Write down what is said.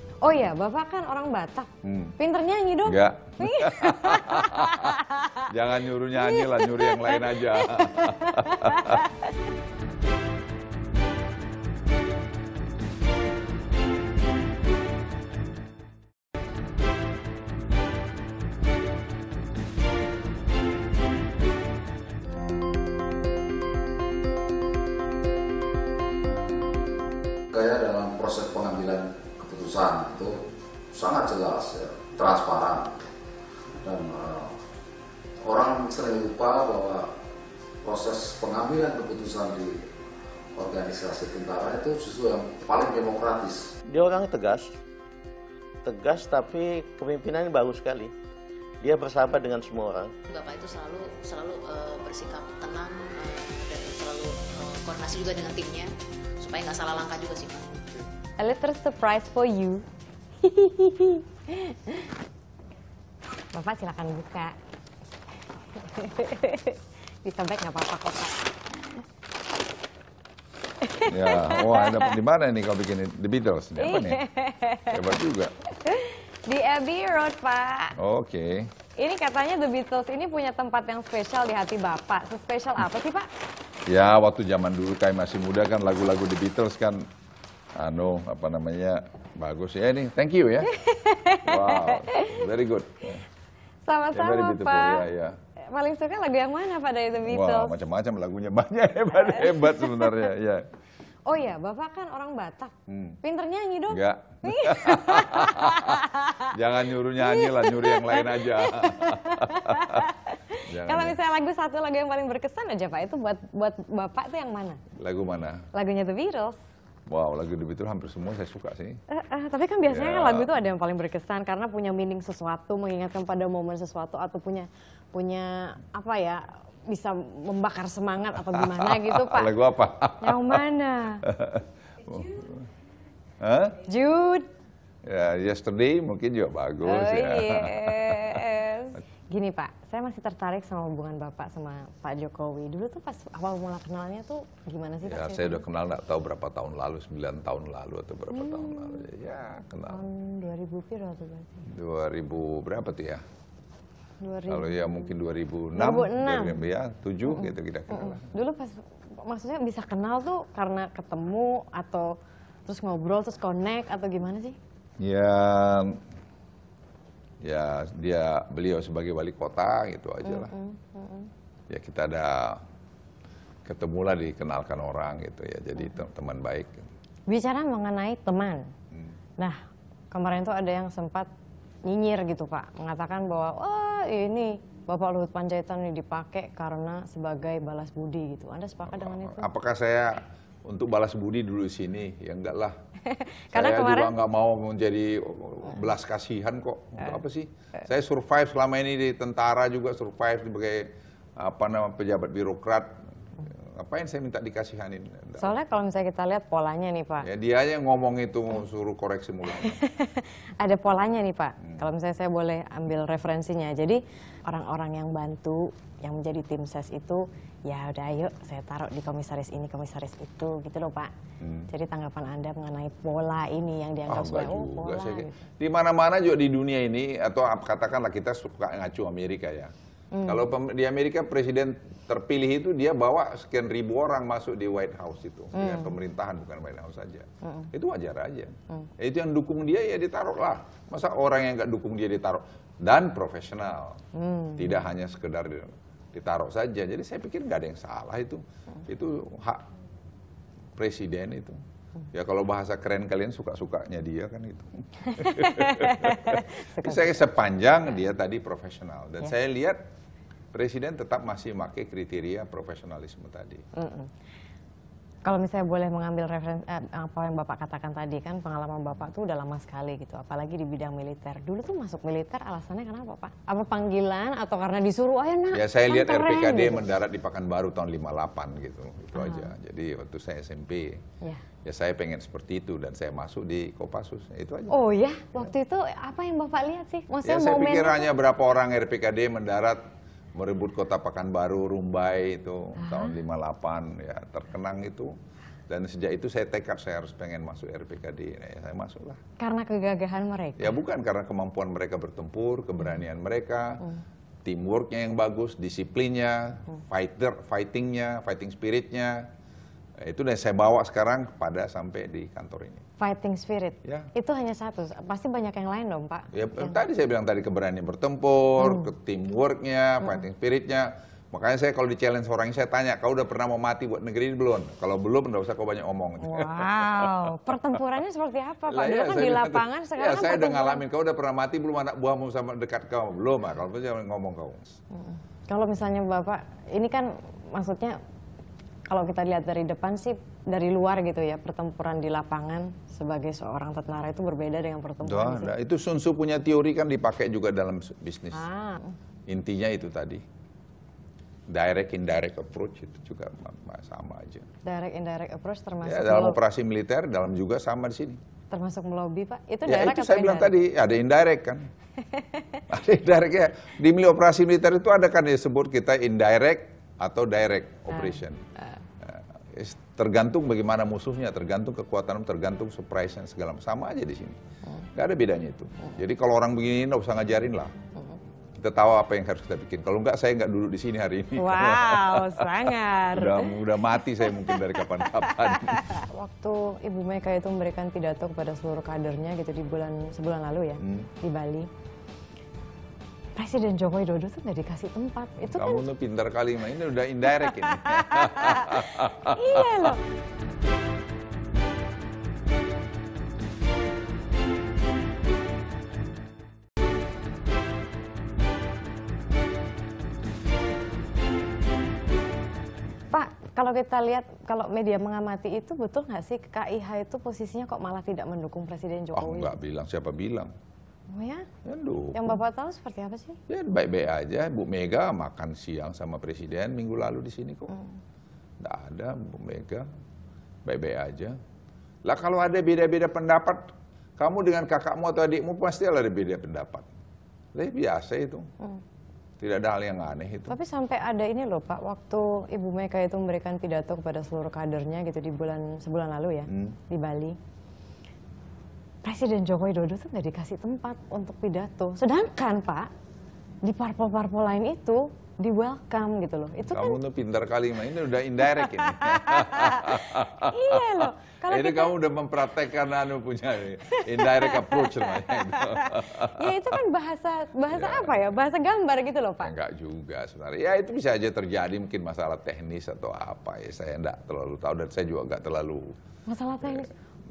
Oh iya, Bapak kan orang Batak. Hmm. Pinter nyanyi dong. Enggak. jangan nyuruh nyanyi lah, nyuruh yang lain aja. Gaya dalam proses pengambilan keputusan itu sangat jelas ya, transparan dan eh, orang sering lupa bahwa proses pengambilan keputusan di organisasi tentara itu justru yang paling demokratis. Dia orang tegas, tegas tapi kepemimpinannya bagus sekali. Dia bersahabat dengan semua orang. Bapak itu selalu selalu eh, bersikap tenang eh, dan selalu eh, koordinasi juga dengan timnya supaya nggak salah langkah juga sih Pak. a little surprise for you. Bapak silakan buka. Disobek nggak apa-apa kok Pak. Ya, wah dapat di mana nih kau bikin? The Beatles? Ini apa nih? Hebat juga. Di Abbey Road Pak. Oke. Ini katanya The Beatles ini punya tempat yang spesial di hati Bapak. Spesial apa sih Pak? Ya, waktu zaman dulu kayak masih muda kan lagu-lagu The Beatles kan anu apa namanya bagus ya ini. Thank you ya. Wow, very good. Sama-sama beautiful Pak. ya, ya. Paling suka lagu yang mana Pak dari The Wah, Beatles? macam-macam lagunya banyak hebat-hebat sebenarnya. Ya. Oh iya, Bapak kan orang Batak. Hmm. Pinter nyanyi dong. Enggak. Jangan nyuruh nyanyi lah, nyuruh yang lain aja. Jangan Kalau ya. misalnya lagu satu lagu yang paling berkesan aja Pak, itu buat buat Bapak itu yang mana? Lagu mana? Lagunya The Beatles. Wow, lagu The Beatles hampir semua saya suka sih. Eh, eh, tapi kan biasanya Ya. kan lagu itu ada yang paling berkesan karena punya meaning sesuatu, mengingatkan pada momen sesuatu atau punya punya apa ya bisa membakar semangat atau gimana gitu Pak. Lagu apa? Yang mana? Hah? Jude. Ya, Yesterday mungkin juga bagus Oh ya. yes. Gini Pak, saya masih tertarik sama hubungan Bapak sama Pak Jokowi. Dulu tuh pas awal mula kenalnya tuh gimana sih Pak? Ya, saya ceritanya? udah kenal nggak tahu berapa tahun lalu, 9 tahun lalu atau berapa tahun lalu. Ya, kenal. Tahun 2000 piro tuh berarti? 2000 berapa tuh ya? 2000. Kalau ya mungkin 2006, 2006. 2000, ya, 7 gitu kira-kira lah. Dulu pas maksudnya bisa kenal tuh karena ketemu atau terus ngobrol terus connect atau gimana sih? Ya, ya dia beliau sebagai wali kota gitu aja lah. Ya kita ada ketemulah dikenalkan orang gitu ya, jadi te- teman baik. Bicara mengenai teman. Hmm. Nah, kemarin tuh ada yang sempat nyinyir gitu Pak, mengatakan bahwa wah ini Bapak Luhut Panjaitan ini dipakai karena sebagai balas budi gitu. Anda sepakat dengan itu? Apakah saya untuk balas budi dulu di sini? Ya enggak lah. Karena saya kemarin- juga nggak mau menjadi belas kasihan kok. Untuk apa sih? Saya survive selama ini di tentara juga survive sebagai apa nama pejabat birokrat. Ngapain saya minta dikasihanin? Soalnya kalau misalnya kita lihat polanya nih Pak, Ya dia aja yang ngomong itu suruh koreksi mulu. ada polanya nih Pak. Hmm. Kalau misalnya saya boleh ambil referensinya. Jadi orang-orang yang bantu, yang menjadi tim ses itu, ya udah ayo saya taruh di komisaris ini, komisaris itu, gitu loh Pak. Hmm. Jadi tanggapan Anda mengenai pola ini yang dianggap enggak sebagai oh pola. Saya, gitu. Di mana-mana juga di dunia ini atau katakanlah kita suka ngacu Amerika ya. Hmm. Kalau di Amerika presiden terpilih itu dia bawa sekian ribu orang masuk di White House itu Hmm. dengan pemerintahan bukan White House saja. Itu wajar aja. Ya, itu yang dukung dia ya ditaruh lah. Masa orang yang nggak dukung dia ditaruh dan profesional. Hmm. Tidak hanya sekedar ditaruh saja. Jadi saya pikir nggak ada yang salah itu. Itu hak presiden itu. Ya kalau bahasa keren kalian suka-sukanya dia kan itu. Saya sepanjang dia tadi profesional dan Ya. saya lihat presiden tetap masih memakai kriteria profesionalisme tadi. Mm-mm. Kalau misalnya boleh mengambil referensi eh, apa yang Bapak katakan tadi kan pengalaman Bapak tuh udah lama sekali gitu, apalagi di bidang militer. Dulu tuh masuk militer alasannya kenapa Pak? Apa panggilan atau karena disuruh ayo nak? Ya saya kan lihat keren," RPKD gitu. mendarat di Pekanbaru tahun 58 gitu. Itu aja. Jadi waktu saya SMP Ya. ya saya pengen seperti itu dan saya masuk di Kopassus. Itu aja. Oh ya, waktu itu apa yang Bapak lihat sih? Ya Maksudnya saya pikir hanya berapa orang RPKD mendarat merebut kota Pekanbaru, Rumbai itu tahun 58 ya terkenang itu. Dan sejak itu saya tekad saya harus pengen masuk RPKD. Nah, ya saya masuklah. karena kegagahan mereka. Ya bukan karena kemampuan mereka bertempur, keberanian mereka, Hmm. teamworknya yang bagus, disiplinnya, fighter, fightingnya, fighting spiritnya. Eh, Itu yang saya bawa sekarang pada sampai di kantor ini. Fighting spirit. Ya. Itu hanya satu, pasti banyak yang lain dong Pak. Ya tadi saya bilang tadi keberanian bertempur, Hmm. ke teamworknya, fighting spiritnya. Makanya saya kalau di challenge orang saya tanya, kau udah pernah mau mati buat negeri ini belum? Kalau belum, nggak usah kau banyak omong. Wow, pertempurannya seperti apa Pak? Lah, Dulu iya, kan saya di lapangan, ya, sekarang saya kan udah pertempuran. ngalamin, kau udah pernah mati belum anak buahmu sama dekat kau? Belum, ah. kalau belum jangan ngomong kau. Kalau misalnya Bapak, ini kan maksudnya kalau kita lihat dari depan sih, dari luar gitu ya, pertempuran di lapangan sebagai seorang tentara itu berbeda dengan pertempuran nah, itu Sun Tzu punya teori kan dipakai juga dalam bisnis. Ah, Intinya itu tadi. direct indirect approach itu juga sama aja. Direct indirect approach termasuk Ya, dalam operasi militer, dalam juga sama di sini. termasuk melobi pak. Itu Ya direct itu saya bilang indirect? tadi, ada indirect kan. ada indirect ya. Di operasi militer itu ada kan disebut kita indirect atau direct operation. Ah. Is- tergantung bagaimana musuhnya, tergantung kekuatan, tergantung surprise dan segala macam. Sama aja di sini. Hmm. Nggak ada bedanya itu. Jadi kalau orang begini nggak usah ngajarin lah. Hmm. Kita tahu apa yang harus kita bikin. Kalau nggak saya nggak duduk di sini hari ini. Wow, sangar. udah udah mati saya mungkin dari kapan-kapan. Waktu Ibu Mega itu memberikan pidato kepada seluruh kadernya gitu di bulan sebulan lalu ya Hmm. di Bali. Presiden Joko Widodo tuh nggak dikasih tempat. Itu kan Kamu tuh pintar kali, ini udah indirect ini. iya loh. Pak, kalau kita lihat, kalau media mengamati itu betul nggak sih KIH itu posisinya kok malah tidak mendukung Presiden Oh Jokowi? nggak bilang, siapa bilang? Oh ya? Ya. Yang Bapak tahu seperti apa sih? Ya baik-baik aja, Bu Mega makan siang sama Presiden minggu lalu di sini kok. Nggak ada Bu Mega, baik-baik aja. Lah kalau ada beda-beda pendapat, kamu dengan kakakmu atau adikmu pasti ada beda pendapat. Lah biasa itu. Tidak ada hal yang aneh itu. Tapi sampai ada ini loh Pak, waktu Ibu Mega itu memberikan pidato kepada seluruh kadernya gitu di bulan sebulan lalu ya Hmm. di Bali. Presiden Joko Widodo tuh nggak dikasih tempat untuk pidato. Sedangkan Pak di parpol-parpol lain itu di welcome gitu loh. Itu kan Kamu tuh pintar kali, ini udah indirect ini. iya loh. Kalau ini kita, kamu udah mempraktekkan anu punya indirect approach namanya itu. ya itu kan bahasa bahasa apa ya? Bahasa gambar gitu loh Pak. Enggak juga sebenarnya. Ya itu bisa aja terjadi mungkin masalah teknis atau apa ya. Saya enggak terlalu tahu dan saya juga enggak terlalu Masalah teknis. pusing